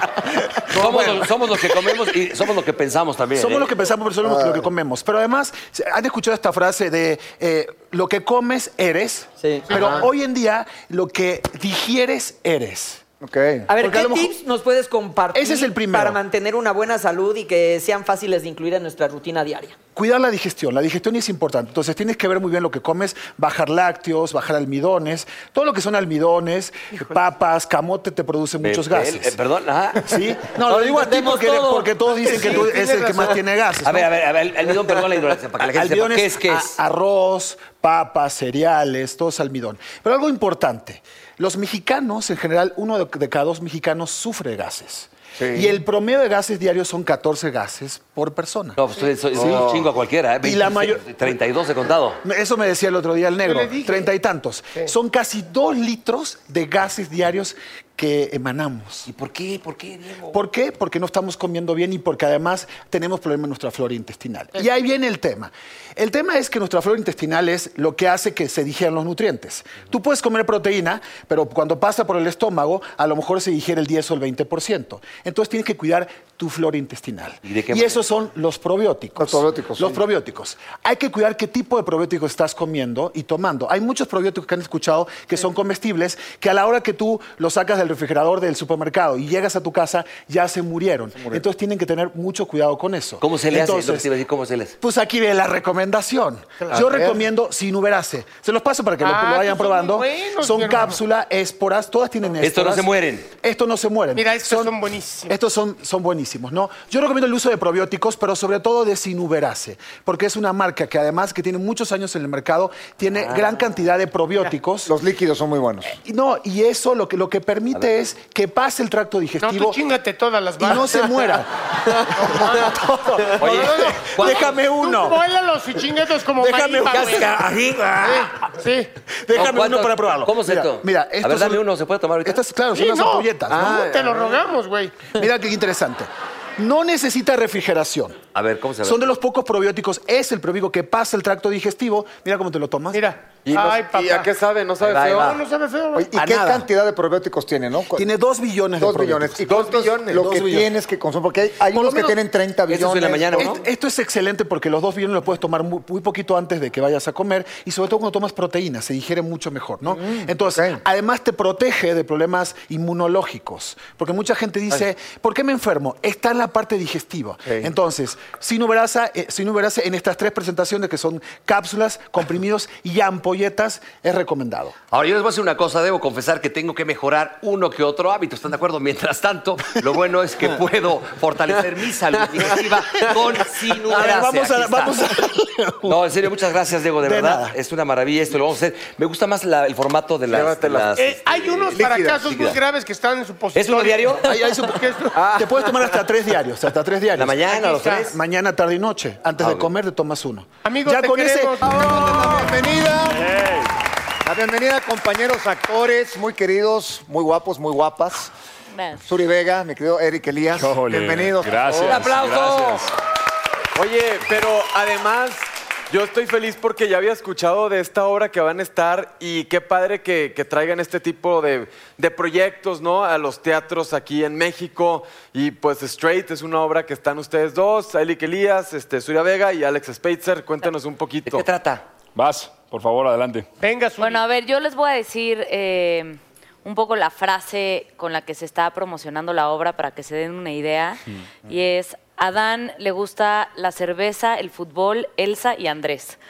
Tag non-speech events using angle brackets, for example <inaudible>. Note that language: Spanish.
Somos, los, somos los que comemos y somos lo que pensamos también. Somos ¿eh? lo que pensamos, pero somos lo que comemos. Pero además, han escuchado esta frase de eh, lo que comes eres, Sí. pero Ajá. hoy en día lo que digieres eres. Ok. A ver, Porque ¿qué a lo mejor- tips nos puedes compartir Ese es el primero. para mantener una buena salud y que sean fáciles de incluir en nuestra rutina diaria? Cuidar la digestión, la digestión es importante. Entonces tienes que ver muy bien lo que comes, bajar lácteos, bajar almidones, todo lo que son almidones, papas, camote te produce muchos Eh, gases. eh, perdón, ajá. <laughs> Sí, no, lo digo a ti entendemos porque, todo. porque <laughs> todos dicen que tú es el que más tiene gases. A ¿no? ver, a ver, a ver, almidón, perdón la ignorancia, para que la gente sepa Almidón qué es, qué es. a- arroz, papas, cereales, todo es almidón. Pero algo importante, los mexicanos, en general, uno de, de cada dos mexicanos sufre gases. Y el promedio de gases diarios son 14 gases por persona. No, pues soy, soy- soy un chingo a cualquiera, ¿eh? Y la 26, mayor- 32 he contado. Eso me decía el otro día el negro, le dije. treinta y tantos. Son casi dos litros de gases diarios que emanamos. ¿Y por qué? ¿Por qué, Diego? ¿Por qué? Porque no estamos comiendo bien y porque además tenemos problemas en nuestra flora intestinal. Y ahí viene el tema. El tema es que nuestra flora intestinal es lo que hace que se digieran los nutrientes. Tú puedes comer proteína, pero cuando pasa por el estómago, a lo mejor se digiere el 10 o el 20%. Entonces tienes que cuidar tu flora intestinal. ¿Y de qué y manera? esos son los probióticos. Los probióticos, Los sí. probióticos. Hay que cuidar qué tipo de probióticos estás comiendo y tomando. Hay muchos probióticos que han escuchado que son comestibles, que a la hora que tú los sacas del refrigerador del supermercado y llegas a tu casa, ya se murieron. Entonces tienen que tener mucho cuidado con eso. ¿Cómo se le hace? Es lo que Entonces, te iba a decir, ¿Cómo se le hace? Pues aquí viene la recomendación. Yo recomiendo sinuberase. Se los paso para que lo- Ah, lo, vayan estos son muy probando. buenos, mi son hermano. cápsulas, esporas, todas tienen esporas. Estos no se mueren. Estos no se mueren. Mira, estos son buenísimos. Estos son, son buenísimos, ¿no? Yo recomiendo el uso de probióticos, pero sobre todo de sinuberase, porque es una marca que además que tiene muchos años en el mercado, tiene Ah. gran cantidad de probióticos. Eh, Los líquidos son muy buenos. Y No, y eso lo que, lo que permite es que pase el tracto No, tú digestivo chingate todas las y balas. no <laughs> se muera. <laughs> Todo. Oye, No, no, no. ¿cuándo- Déjame Tú uno. vuélalos y chingados como Déjame maripa, güey. Sí. sí. Ah, Déjame ¿Cuánto- uno para probarlo. ¿Cómo se Mira, to- Mira, A ver, estos dame son- uno, ¿se puede tomar ahorita? Estas, claro, son Sí, unas no. ampolletas. ¿no? No, te lo rogamos, güey. Mira qué interesante. No necesita refrigeración. A ver, ¿cómo se ve? Son de los pocos probióticos. Es el probiótico que pasa el tracto digestivo. Mira cómo te lo tomas. Mira. ¿Y, no- Ay, y papá. a qué sabe? ¿No sabe Ahí va, ahí feo? va. No, no sabe feo. Oye, ¿Y A qué nada. cantidad de probióticos tiene, no? Tiene dos billones de Dos billones. ¿Y probióticos. cuántos billones. Lo Dos que billones. tienes que consumir, porque hay, hay Por lo unos que menos- tienen 30 Eso es billones. Este, en la mañana, ¿no? Est- Esto es excelente porque los dos billones los puedes tomar muy, muy poquito antes de que vayas a comer y sobre todo cuando tomas proteínas, se digiere mucho mejor, ¿no? Mm, Entonces, ok. además te protege de problemas inmunológicos, porque mucha gente dice, ¿por qué me enfermo? Está en la parte digestiva. Entonces, sinuberasa, eh, sinuberasa en estas tres presentaciones que son cápsulas, <laughs> comprimidos y ampolletas es recomendado. Ahora, yo les voy a decir una cosa, debo confesar que tengo que mejorar uno que otro hábito, ¿están de acuerdo? Mientras tanto, lo bueno es que puedo fortalecer mi salud digestiva con A ver, sinuberase. vamos a- Aquí está. vamos a- No, en serio, muchas gracias, Diego, de, De verdad. nada. Es una maravilla esto, lo vamos a hacer. Me gusta más la- el formato de las... de Llévatelas. las- Eh, hay unos para casos muy graves que están en su posición. ¿Es uno <laughs> diario? Ahí hay su- Ah. Te puedes tomar hasta tres diarios, hasta tres diarios. ¿La mañana, Aquí los está. tres? Mañana, tarde y noche. Antes Ah, de ok. comer te tomas uno. Amigos, ya te con queremos. ese. Bienvenida. La bienvenida, compañeros actores, muy queridos, muy guapos, muy guapas. Suri Vega, mi querido Eric Elías. Bienvenidos. ¡Un aplauso! Oye, pero además yo estoy feliz porque ya había escuchado de esta obra que van a estar y qué padre que, que traigan este tipo de, de proyectos, ¿no? A los teatros aquí en México y pues Straight es una obra que están ustedes dos, Elick Elías, este, Surya Vega y Alex Spitzer. Cuéntanos un ¿De poquito. qué trata? Vas, por favor, adelante. Venga, su. Bueno, a ver, yo les voy a decir eh, un poco la frase con la que se está promocionando la obra para que se den una idea. Y es, a Dan le gusta la cerveza, el fútbol, Elsa y Andrés.